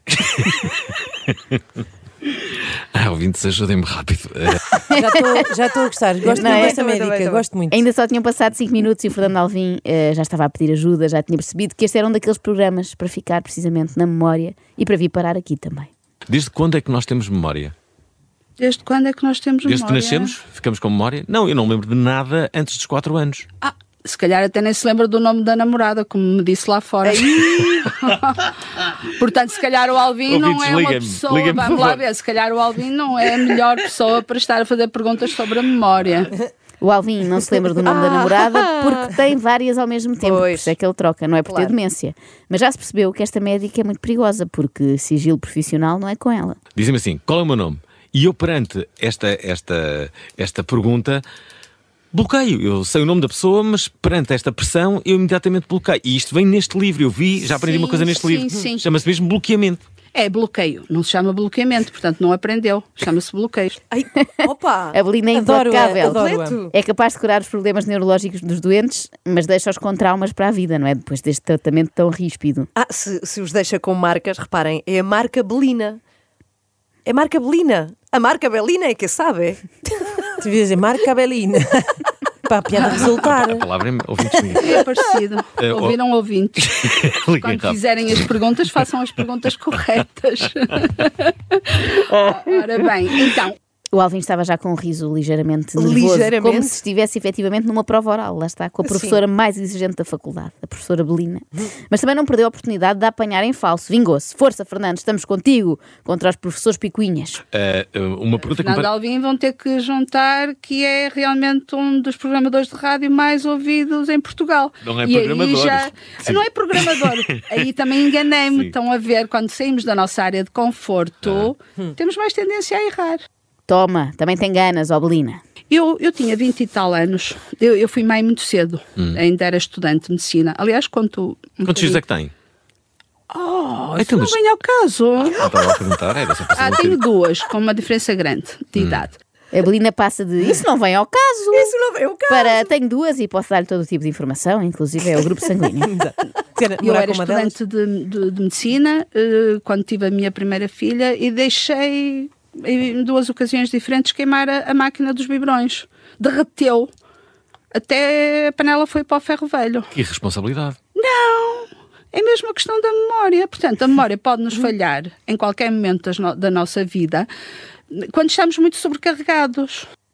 Ah, ouvintes, ajudem-me rápido. Eh, Já estou- Já estou a gostar. Gosto Não muito é? desta Também, também, médica. também. Gosto muito. Ainda só tinham passado 5 minutos e o Fernando Alvim eh, já estava a pedir ajuda, já tinha percebido que este era um daqueles programas para ficar precisamente na memória e para vir parar aqui também. Desde quando é que nós temos memória? Desde quando é que nós temos Desde que memória? nascemos? Ficamos com memória? Não, eu não me lembro de nada antes dos 4 anos. Ah, se calhar até nem se lembra do nome da namorada, como me disse lá fora. Portanto, se calhar o Alvin não Ouvintes, é uma liguem-me, pessoa. liguem-me, por Vamos lá favor. ver, se calhar o Alvin não é a melhor pessoa para estar a fazer perguntas sobre a memória. O Alvin não se lembra do nome Ah. da namorada porque tem várias ao mesmo tempo. Por Pois. isso é que ele troca, não é por ter demência. Mas já se percebeu que esta médica é muito perigosa porque sigilo profissional não é com ela. Dizem-me assim: qual é o meu nome? E eu, perante esta, esta, esta pergunta, bloqueio. Eu sei o nome da pessoa, mas perante esta pressão, eu imediatamente bloqueio. E isto vem neste livro. Eu vi, já aprendi Sim, uma coisa neste sim, livro. sim. Chama-se mesmo bloqueamento. É bloqueio, não se chama bloqueamento, portanto não aprendeu, chama-se bloqueio. Ai, opa. A Belina é Ah. Adoro-a, implacável. adoro-a. Completo. É capaz de curar os problemas neurológicos dos doentes, mas deixa-os com traumas para a vida, não é? Depois deste tratamento tão ríspido. Ah, se, se os deixa com marcas, reparem, é a marca Belina. É a marca Belina. A marca Belina é que sabe. Tu devias dizer Marca Belina. Para a piada resultar. A palavra é ouvintes liguem. É parecido. É, ó- Ouviram ouvintes. Liguem Quando rápido. fizerem as perguntas, façam as perguntas corretas. Ora bem, então, O Alvin estava já com um riso ligeiramente nervoso, Ligeiramente? como se estivesse efetivamente numa prova oral, lá está, com a professora mais exigente da faculdade, a professora Belina. Mas também não perdeu a oportunidade de apanhar em falso. Vingou-se. Força, Fernando, estamos contigo contra os professores picuinhas. Eh, eh, uma pergunta que Fernando me pare- Alvim vão ter que juntar que é realmente um dos programadores de rádio mais ouvidos em Portugal. Não é E aí programador. já- Sim. Não é programador. aí também enganei-me. Estão a ver, quando saímos da nossa área de conforto, Ah. temos mais tendência a errar. Toma, também tem ganas, ó Belina. Eu, eu tinha 20 e tal anos. Eu, eu fui mãe muito cedo. Hum. Ainda era estudante de medicina. Aliás, quanto. Quantos filhos é que tem? Um Oh, isso Então, não mas- vem ao caso. Não estava a perguntar, era só para Ah, saber. um Hum. tenho duas, com uma diferença grande de idade. A Belina passa de isso não vem ao caso. Isso não é o caso. Para tenho duas e posso dar-lhe todo o tipo de informação, inclusive é o grupo sanguíneo. Quer Eu é morar era com uma delas? estudante de, de- de medicina eh, quando tive a minha primeira filha e deixei em duas ocasiões diferentes queimar a, a máquina dos biberões. Derreteu. Até a panela foi para o ferro velho. Que irresponsabilidade. Não! É mesmo a questão da memória. Portanto, a memória pode Uhum. nos falhar em qualquer momento das no- da nossa vida quando estamos muito sobrecarregados.